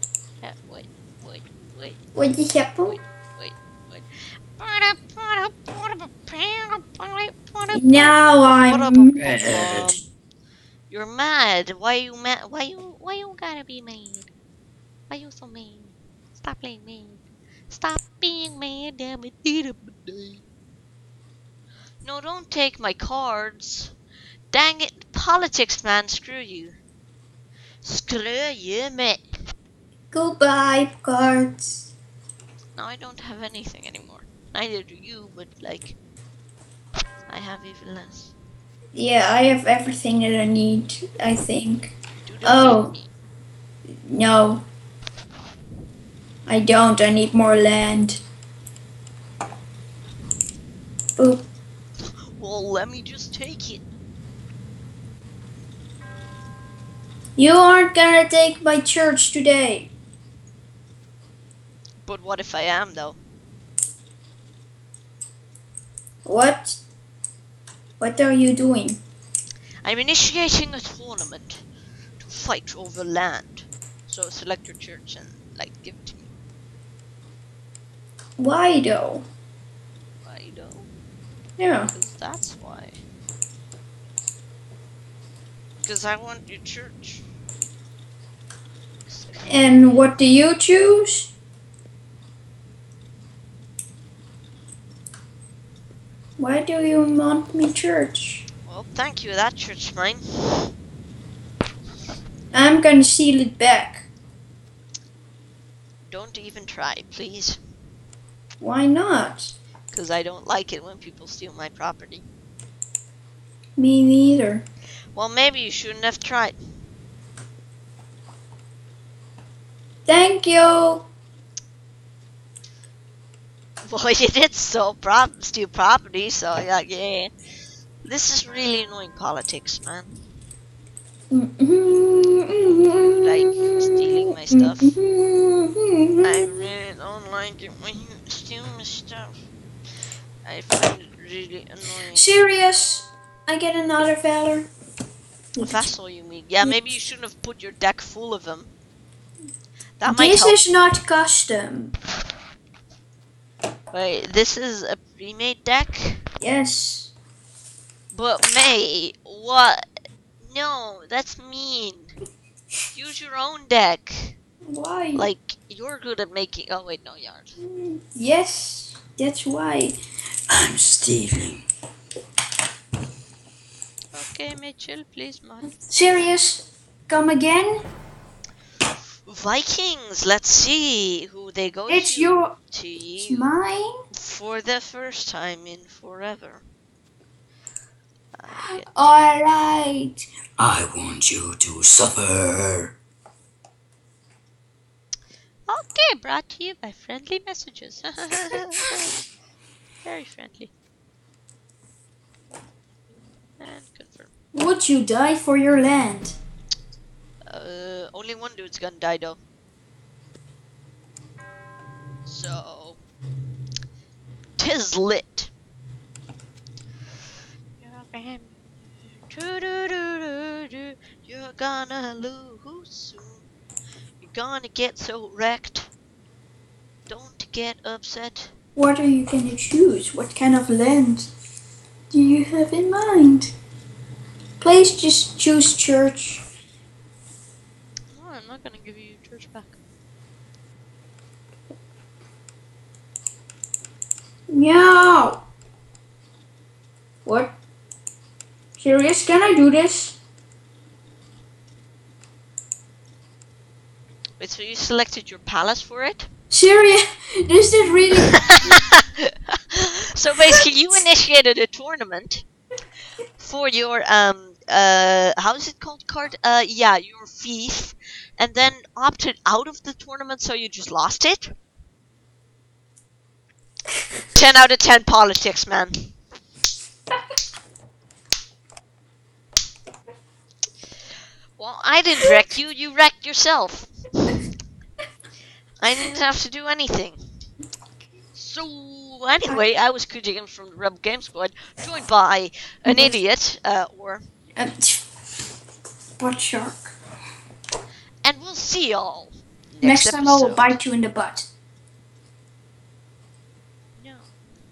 Uh, wait, wait, wait. What just happened? Now I'm mad. You're mad. Why you mad? Why you? Why you gotta be mad? Why you so mean? Stop playing mean. Stop being mad. Damn it. No, don't take my cards. Dang it, politics man. Screw you. Screw you, mate. Goodbye, cards. Now I don't have anything anymore. Neither do you, but like, I have even less. Yeah, I have everything that I need, I think. Oh. No. I don't. I need more land. Boop. Well, let me just take it. You aren't gonna take my church today. But what if I am though? What? What are you doing? I'm initiating a tournament to fight over land. So select your church and like give it to me. Why though? I know, Yeah. because that's why. because I want your church. And what do you choose? Why do you want me church? Well, thank you. That church's mine. I'm gonna seal it back. Don't even try, please. Why not? Because I don't like it when people steal my property. Me neither. Well, maybe you shouldn't have tried. Thank you. Well, you did steal, prop- steal property, so yeah, yeah. This is really annoying politics, man. Mm-hmm. Like stealing my stuff. Mm-hmm. I really don't like it when you my stuff. I find it really annoying. Serious? I get another valor. Vessel, you mean? Yeah, maybe you shouldn't have put your deck full of them. That might This is not custom. Wait, this is a pre-made deck? Yes. But May, what? No, that's mean. Use your own deck. Why? Like, you're good at making. Oh, wait, no, you aren't. Mm, yes, that's why. I'm stealing. Okay, Mitchell, please, man. Serious? Come again? Vikings, let's see who they go It's to. your. to It's you mine? for the first time in forever. Alright. I want you to suffer. Okay, brought to you by friendly messages. Very friendly. And confirm. Would you die for your land? Uh, only one dude's gonna die though. So, tis lit. You're gonna lose soon. Gonna get so wrecked. Don't get upset. What are you gonna choose? What kind of land do you have in mind? Please just choose church. No, I'm not gonna give you church back. Meow. What? Serious? Can I do this? Wait, so you selected your palace for it? Serious? This is really. so basically, you initiated a tournament for your um uh how is it called card? Uh yeah, your fief, and then opted out of the tournament, so you just lost it. Ten out of ten politics, man. Well, I didn't wreck you. You wrecked yourself. I didn't have to do anything. So anyway, I was Kujigan from the Rebel Game Squad, joined by an Mhm. idiot, uh, or Um, butt shark. and we'll see y'all Next, next, time I will bite you in the butt. No,